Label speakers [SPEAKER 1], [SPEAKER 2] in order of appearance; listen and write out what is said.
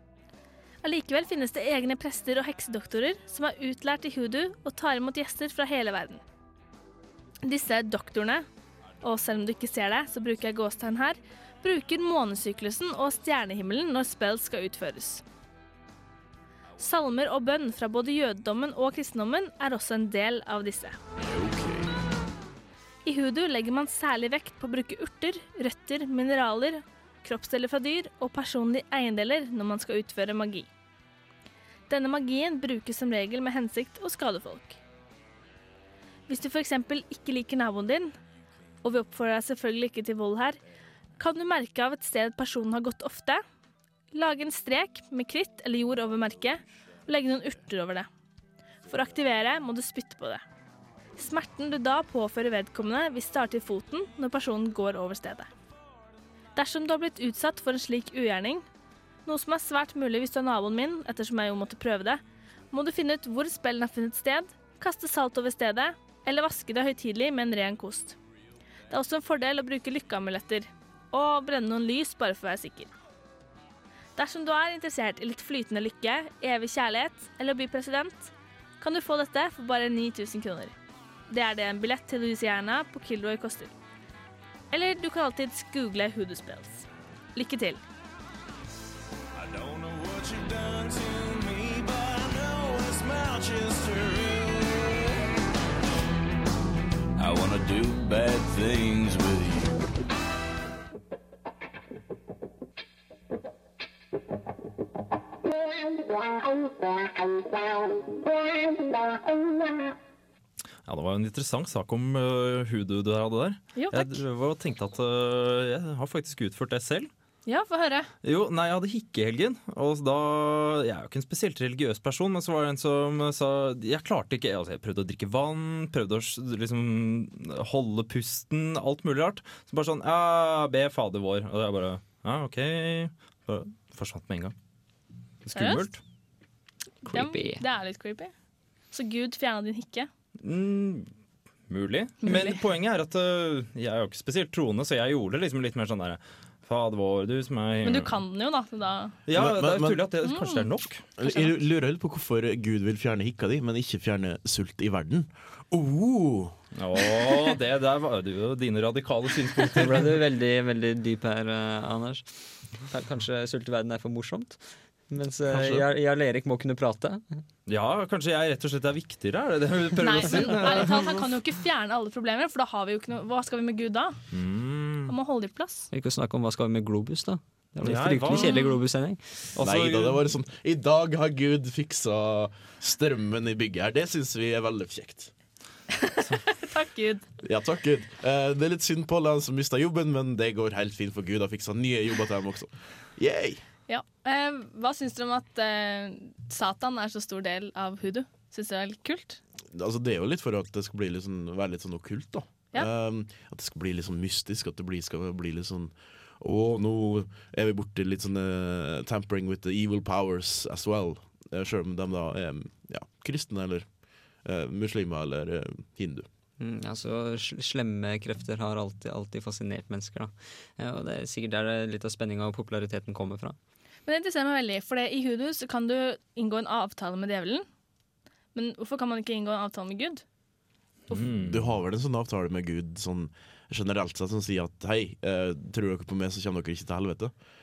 [SPEAKER 1] Allikevel finnes det egne prester og heksedoktorer som er utlært i hoodoo og tar imot gjester fra hele verden. Disse doktorene, og selv om du ikke ser det, så bruker jeg gåstegn her, bruker månesyklusen og stjernehimmelen når spill skal utføres. Salmer og bønn fra både jødedommen og kristendommen er også en del av disse. I Hudu legger man særlig vekt på å bruke urter, røtter, mineraler, kroppsdeler fra dyr og personlige eiendeler når man skal utføre magi. Denne magien brukes som regel med hensikt å skade folk. Hvis du f.eks. ikke liker naboen din, og vi oppfordrer deg selvfølgelig ikke til vold her, kan du merke av et sted personen har gått ofte. Lage en strek med kritt eller jord over merket, og legge noen urter over det. For å aktivere må du spytte på det. Smerten du da påfører vedkommende, vil starte i foten når personen går over stedet. Dersom du har blitt utsatt for en slik ugjerning, noe som er svært mulig hvis du er naboen min, ettersom jeg jo måtte prøve det, må du finne ut hvor spillene har funnet sted, kaste salt over stedet, eller vaske det høytidelig med en ren kost. Det er også en fordel å bruke lykkeamuletter, og brenne noen lys bare for å være sikker. Dersom du er interessert i litt flytende lykke, evig kjærlighet eller å bli president, kan du få dette for bare 9000 kroner. Det er det en billett til Louisiana på Kilroy koster. Eller du kan alltids google Hoodoo Spells. Lykke til!
[SPEAKER 2] I don't know what you've done to me, but I know it's Manchester. I wanna do bad things with you.
[SPEAKER 3] Ja, Det var en interessant sak om uh, hoodoo du hadde der.
[SPEAKER 1] Jo, takk.
[SPEAKER 3] Jeg tenkte at uh, jeg har faktisk utført det selv.
[SPEAKER 1] Ja, få høre.
[SPEAKER 3] Jo, nei, jeg hadde hikkehelgen, og da Jeg er jo ikke en spesielt religiøs person, men så var det en som sa Jeg klarte ikke altså Jeg prøvde å drikke vann, prøvde å liksom holde pusten, alt mulig rart. Så bare sånn Ja, be Fader vår. Og jeg bare Ja, OK. Bare forsvant med en gang. Skummelt.
[SPEAKER 1] Ja, det er litt creepy. Så Gud fjerna din hikke.
[SPEAKER 3] Mm, mulig.
[SPEAKER 1] Mulig.
[SPEAKER 3] Men poenget er at uh, jeg er jo ikke spesielt troende, så jeg gjorde det liksom litt mer sånn der Fader vår, du som er
[SPEAKER 1] Men du kan den jo, da. Da
[SPEAKER 3] Ja,
[SPEAKER 4] Men-
[SPEAKER 3] det er
[SPEAKER 4] men-
[SPEAKER 3] at det,
[SPEAKER 1] Mm.
[SPEAKER 3] kanskje det er nok.
[SPEAKER 4] Jeg lurer litt på hvorfor Gud vil fjerne hikka di, men ikke fjerne sult i verden. Oh.
[SPEAKER 3] Å, det der var jo dine radikale
[SPEAKER 5] Nå
[SPEAKER 3] synspunkter.
[SPEAKER 5] ble du veldig, veldig dyp her, Anders. Kanskje sult i verden er for morsomt? Mens uh,
[SPEAKER 3] Kanskje.
[SPEAKER 5] Jarl Erik må kunne prate?
[SPEAKER 3] Ja, kanskje jeg rett og slett er viktigere, er det det du prøver
[SPEAKER 1] Nei,
[SPEAKER 3] å si?
[SPEAKER 1] men ærlig talt, han kan jo ikke fjerne alle problemer, for da har vi jo ikke noe Hva skal vi med Gud da?
[SPEAKER 3] Mm.
[SPEAKER 1] Han må holde i plass.
[SPEAKER 5] Vi kan snakke om hva skal vi med Globus, da. Det var
[SPEAKER 3] en
[SPEAKER 5] fryktelig kjedelig Globus-sending.
[SPEAKER 4] Nei da, det var sånn I dag har Gud fiksa strømmen i bygget her. Det syns vi er veldig kjekt.
[SPEAKER 1] Takk, Gud.
[SPEAKER 4] Ja, takk Gud. Eh, det er litt synd på alle som mista jobben, men det går helt fint, for Gud har fiksa nye jobber til dem også. Yay!
[SPEAKER 1] Ja. Eh, hva syns dere om at eh, Satan er så stor del av hudu? Syns dere det er litt kult?
[SPEAKER 4] Altså, det er jo litt for at det skal bli litt sånn, være litt sånn okkult, da.
[SPEAKER 1] Ja.
[SPEAKER 4] Um, at det skal bli litt sånn mystisk. At det blir, skal bli litt sånn Å, nå er vi borti litt sånn uh, tampering with the evil powers as well. Uh, Sjøl om de da er ja, kristne eller uh, muslimer eller uh, hindu.
[SPEAKER 5] Mm, altså, Slemme krefter har alltid, alltid fascinert mennesker. Da. Ja, og det er sikkert der litt av spenninga og populariteten kommer fra.
[SPEAKER 1] Men det interesserer meg veldig, for det, i Hudus så kan du inngå en avtale med djevelen. Men hvorfor kan man ikke inngå en avtale med Gud?
[SPEAKER 4] Du har vel en sånn avtale med Gud sånn generelt sett som sier at hei, eh, tror dere på meg, så kommer dere ikke til helvete.